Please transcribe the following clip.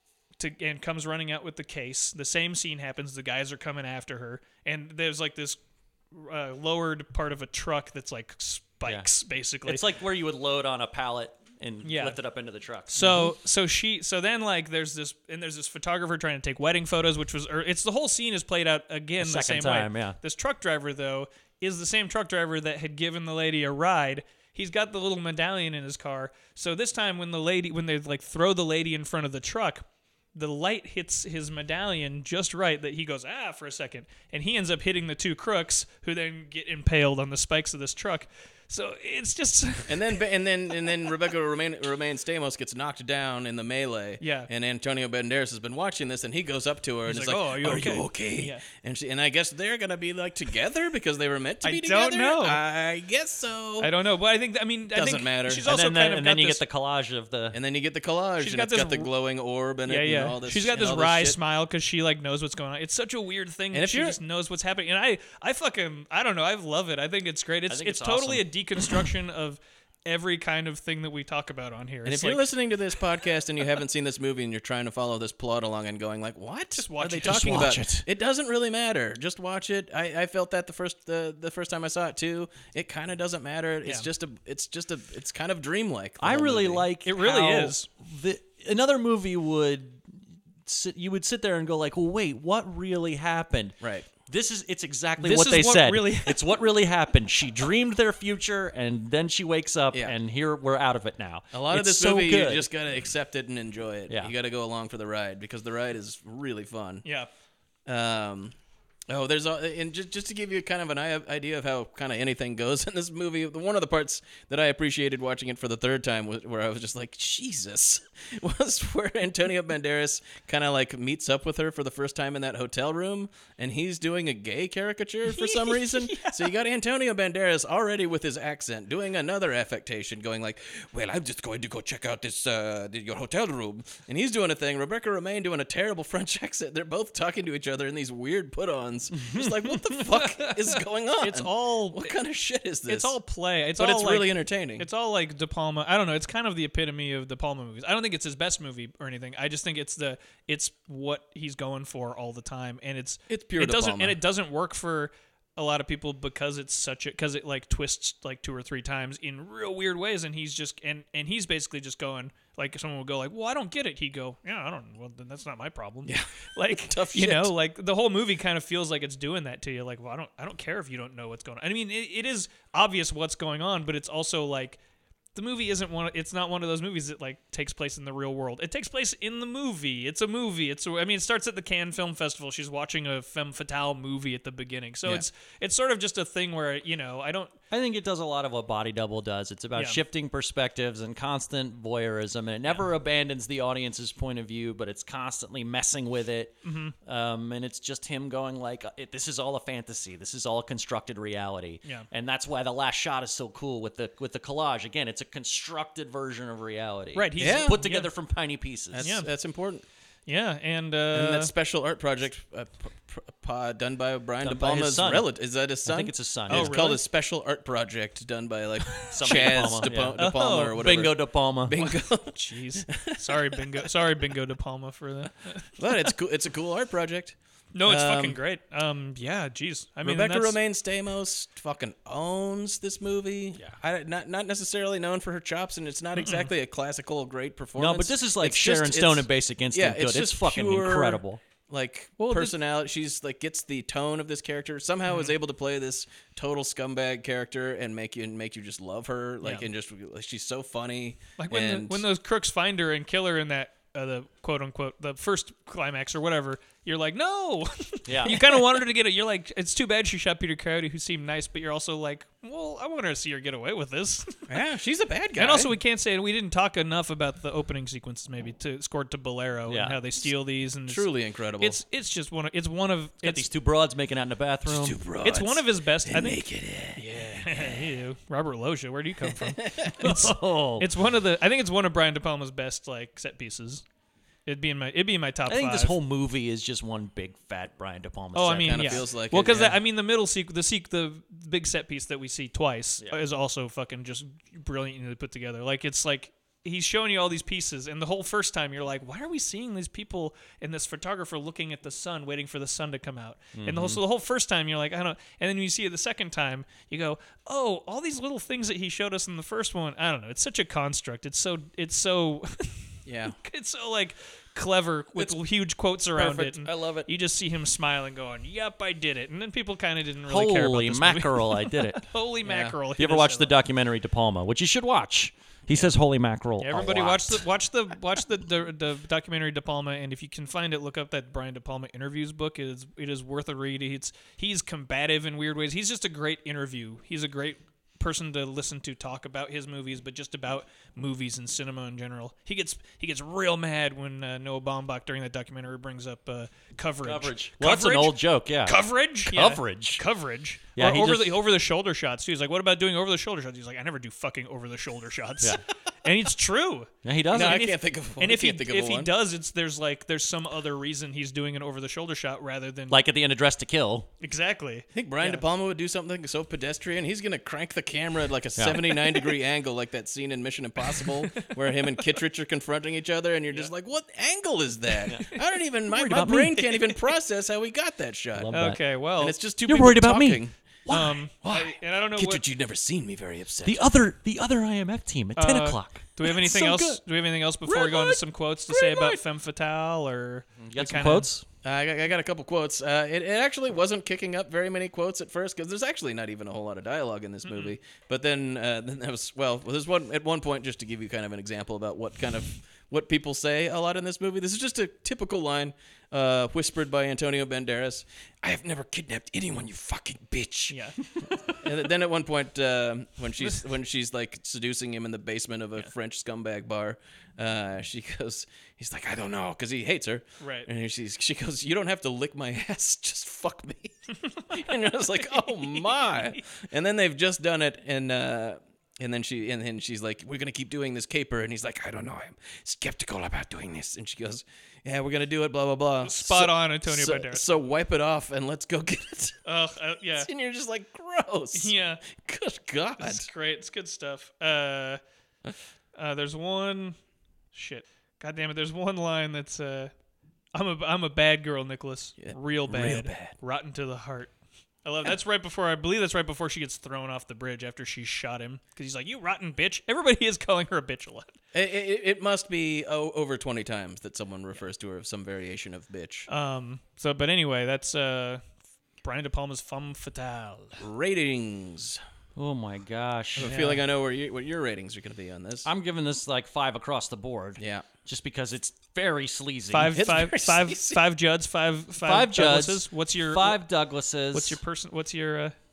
To, and comes running out with the case. The same scene happens. The guys are coming after her, and there's like this uh, lowered part of a truck that's like spikes, basically. It's like where you would load on a pallet and Yeah. lift it up into the truck. So so she so then like there's this and there's this photographer trying to take wedding photos, which was or it's the whole scene is played out again The the same second time, way. yeah. This truck driver though is the same truck driver that had given the lady a ride. He's got the little medallion in his car. So this time when the lady when they like throw the lady in front of the truck, the light hits his medallion just right that he goes ah for a second and he ends up hitting the two crooks who then get impaled on the spikes of this truck. So it's just and then and then and then Rebecca Romaine, Romaine Stamos gets knocked down in the melee. Yeah. And Antonio Banderas has been watching this, and he goes up to her He's and like, is like, "Oh, are you okay?" okay?" Yeah. And she and I guess they're gonna be like together because they were meant to I be don't together. know. I guess so. I don't know, but I think I mean I Doesn't think matter. She's And also kind then the- of and got then you this, get the collage of the And then you get the collage, She's and got it's this got the r- glowing orb in yeah it, yeah. and all this. she's got and this all this wry shit. smile because she like knows what's going on. It's such a weird thing. And that if she you're- just knows what's happening, and I I fucking I don't know. I love it. I think it's great. It's think it's, it's totally awesome. a deconstruction of every kind of thing that we talk about on here. And It's if you're like, listening to this podcast and you haven't seen this movie and you're trying to follow this plot along and going like, "What watch are they it. Just talking watch about?" it. doesn't really matter. Just watch it. I, I felt that the first the, the first time I saw it too. It kind of doesn't matter. It's Yeah. just a it's just a it's kind of dreamlike. the I whole really movie. like It really how is. The, another movie would sit, you would sit there and go like, well, wait, what really happened? Right. This is it's exactly This what is they what said. really- it's what really happened. She dreamed their future, and then she wakes up, and here we're out of it now. A lot of It's this so movie, good. you just gotta accept it and enjoy it. Yeah. You gotta go along for the ride because the ride is really fun. Yeah. Um, oh, there's a, and just just to give you kind of an i- idea of how kind of anything goes in this movie. the- One of the parts that I appreciated watching it for the third time was where I was just like, Jesus, was where Antonio Banderas kind of like meets up with her for the first time in that hotel room, and he's doing a gay caricature for some reason. So you got Antonio Banderas already with his accent doing another affectation, going like, "Well, I'm just going to go check out this uh, th- your hotel room," and he's doing a thing. Rebecca Romaine doing a terrible French accent. They're both talking to each other in these weird put-ons. Just like, what the fuck is going on? It's all what kind of shit is this? It's all play. It's but all it's like- really entertaining. It's all like De Palma. I don't know. It's kind of the epitome of De Palma movies. I don't think it's his best movie or anything. I just think it's the it's what he's going for all the time, and it's It's pure It De doesn't Palma. and it doesn't work for a lot of people because it's such a because it like twists like two or three times in real weird ways, and he's just and and he's basically just going like someone will go like, well, I don't get it. He'd go, yeah, I don't. Well, then that's not my problem. Yeah, like Tough You know, shit. like the whole movie kind of feels like it's doing that to you. Like, well, I don't, I don't care if you don't know what's going on. I mean, it, it is obvious what's going on, but it's also like the movie isn't one. It's not one of those movies that like takes place in the real world. It takes place in the movie. It's a movie. It's. a- I mean, it starts at the Cannes Film Festival. She's watching a femme fatale movie at the beginning, so Yeah. it's it's sort of just a thing where you know I don't. I think it does a lot of what Body Double does. It's about Yeah. shifting perspectives and constant voyeurism, and it never abandons the audience's point of view, but it's constantly messing with it. Mhm. Um, and it's just him going like, uh, it, "This is all a fantasy. This is all a constructed reality." Yeah. And that's why the last shot is so cool with the with the collage. Again, it's a constructed version of reality. Right, he's- It's Yeah. put together yeah. from tiny pieces. That's, that's important. Yeah, and uh, and that special art project uh, p- p- pa- done by Brian Done De by his Palma's son. relative. Is that his I son? think it's his son, It's yeah. Oh, called really? a special art project done by like Somebody Chaz De Palma, De, Pa- yeah. De Palma or Oh, whatever. Bingo De Palma. Bingo. Jeez, sorry, Bingo. Sorry, Bingo De Palma for that. but it's cool. It's a cool art project. No, it's Um, fucking great. Um, yeah, jeez. I mean, Rebecca that's- Romaine Stamos fucking owns this movie. Yeah, I, not not necessarily known for her chops, and it's not Mm-mm. exactly a classical great performance. No, but this is like It's Sharon just- Stone it's- in Basic Instinct. Yeah, good. it's, just fucking pure, incredible. Like Well, this- personality, she's like gets the tone of this character. Somehow is able to play this total scumbag character and make you and make you just love her. Like Yeah. and just like, she's so funny. Like when the, and when those crooks find her and kill her in that uh, the quote unquote the first climax or whatever, you're like, no. Yeah. you kind of wanted her to get it. You're like, it's too bad she shot Peter Coyote, who seemed nice, but you're also like, well, I want her to see her get away with this. yeah, she's a bad guy. And also, we can't say we didn't talk enough about the opening sequences, maybe to scored to Bolero Yeah. and how they steal these and it's- Truly incredible. It's it's just one. Of, it's one of Got it's, these two broads making out in the bathroom. two broads. It's one of his best. I They think. make it Yeah, Ew. Robert Loggia. Where do you come from? it's, Oh. it's one of the. I think it's one of Brian De Palma's best like set pieces. It'd be in my. It'd be in my top. I think this five. whole movie is just one big fat Brian De Palma. Oh, I set mean, piece. yeah. well, because I mean, the middle sequ- the sequ- the big set piece that we see twice is also fucking just brilliantly put together. Like it's like he's showing you all these pieces, and the whole first time you're like, why are we seeing these people and this photographer looking at the sun, waiting for the sun to come out? And the whole Mhm. so the whole first time you're like, I don't. And then you see it the second time, you go, oh, all these little things that he showed us in the first one. I don't know. It's such a construct. It's so. It's so. Yeah. it's so like clever with huge quotes around perfect. it. and I love it. You just see him smiling, going, "Yep, I did it." And then people kind of didn't really care about Holy this movie. mackerel, I did it. Holy mackerel! You ever watch the documentary De Palma, which you should watch? He says holy mackerel. a Everybody lot. watch the watch the watch the, the the documentary De Palma, and if you can find it, look up that Brian De Palma interviews book. It is it is worth a read. It's he's combative in weird ways. He's just a great interview. He's a great person to listen to talk about his movies, but just about movies and cinema in general. He gets he gets real mad when uh, Noah Baumbach during that documentary brings up uh, coverage. Coverage. Well, that's an old joke, yeah. Coverage. Coverage. Yeah. Coverage. Yeah, Or he over just- the over the shoulder shots too. He's like, what about doing over the shoulder shots? He's like, I never do fucking over the shoulder shots. Yeah. and it's true. Yeah, he doesn't. And I if- can't think of one. And I if he can't think of if he one. does, it's there's like there's some other reason he's doing an over the shoulder shot rather than Like at the end of Dress to Kill. exactly. I think Brian Yeah. De Palma would do something so pedestrian. He's gonna crank the camera at like a Yeah. 79 degree angle, like that scene in Mission Impossible where him and Kittredge are confronting each other, and you're just like, "What angle is that? I don't even my, my about me. brain can't even process how we got that shot." that. Okay, well, and it's just too. You're worried about me. Why? Um, I, and I don't know Kittredge, what. you've never seen me very upset. The other the other IMF team at ten uh, o'clock. Do we have anything So else? good. Do we have anything else before we go into some quotes to say about femme fatale or You Mm, got the some kinda- quotes? Uh, I, got, I got a couple quotes. Uh, it, it actually wasn't kicking up very many quotes at first because there's actually not even a whole lot of dialogue in this movie. But then, uh, then that was well. There's one at one point just to give you kind of an example about what kind of what people say a lot in this movie. This is just a typical line uh, whispered by Antonio Banderas. I have never kidnapped anyone, you fucking bitch. Yeah. and then at one point um when she's when she's like seducing him in the basement of a French scumbag bar, uh, she goes, he's like, I don't know, because he hates her. Right. And she's, she goes, You don't have to lick my ass. Just fuck me. and I was like, Oh my. And then they've just done it. And, uh, and then she and then she's like, "We're gonna keep doing this caper," and he's like, "I don't know, I'm skeptical about doing this." And she goes, "Yeah, we're gonna do it." Blah blah blah. Spot on, Antonio so, Banderas. So wipe it off and let's go get it. Ugh, uh, yeah. And you're just like, gross. Yeah. Good God. It's great. It's good stuff. Uh, uh, there's one. Shit. God damn it. There's one line that's. Uh, I'm a I'm a bad girl, Nicholas. Real bad. bad. Rotten to the heart. I love that's right before I believe that's right before she gets thrown off the bridge after she shot him because he's like you rotten bitch. Everybody is calling her a bitch a lot. It, it, it must be o- over 20 times that someone refers to her as some variation of bitch. Um. So, but anyway, that's uh, Brian De Palma's femme fatale. Ratings. Oh my gosh. I feel like I know where you, what your ratings are going to be on this. I'm giving this like five across the board. Yeah. Just because it's very sleazy. Five, It's five, very five, sleazy. five Judds, five, five, Five Judds, Douglases. What's your five Douglases. What's your person? What's your uh,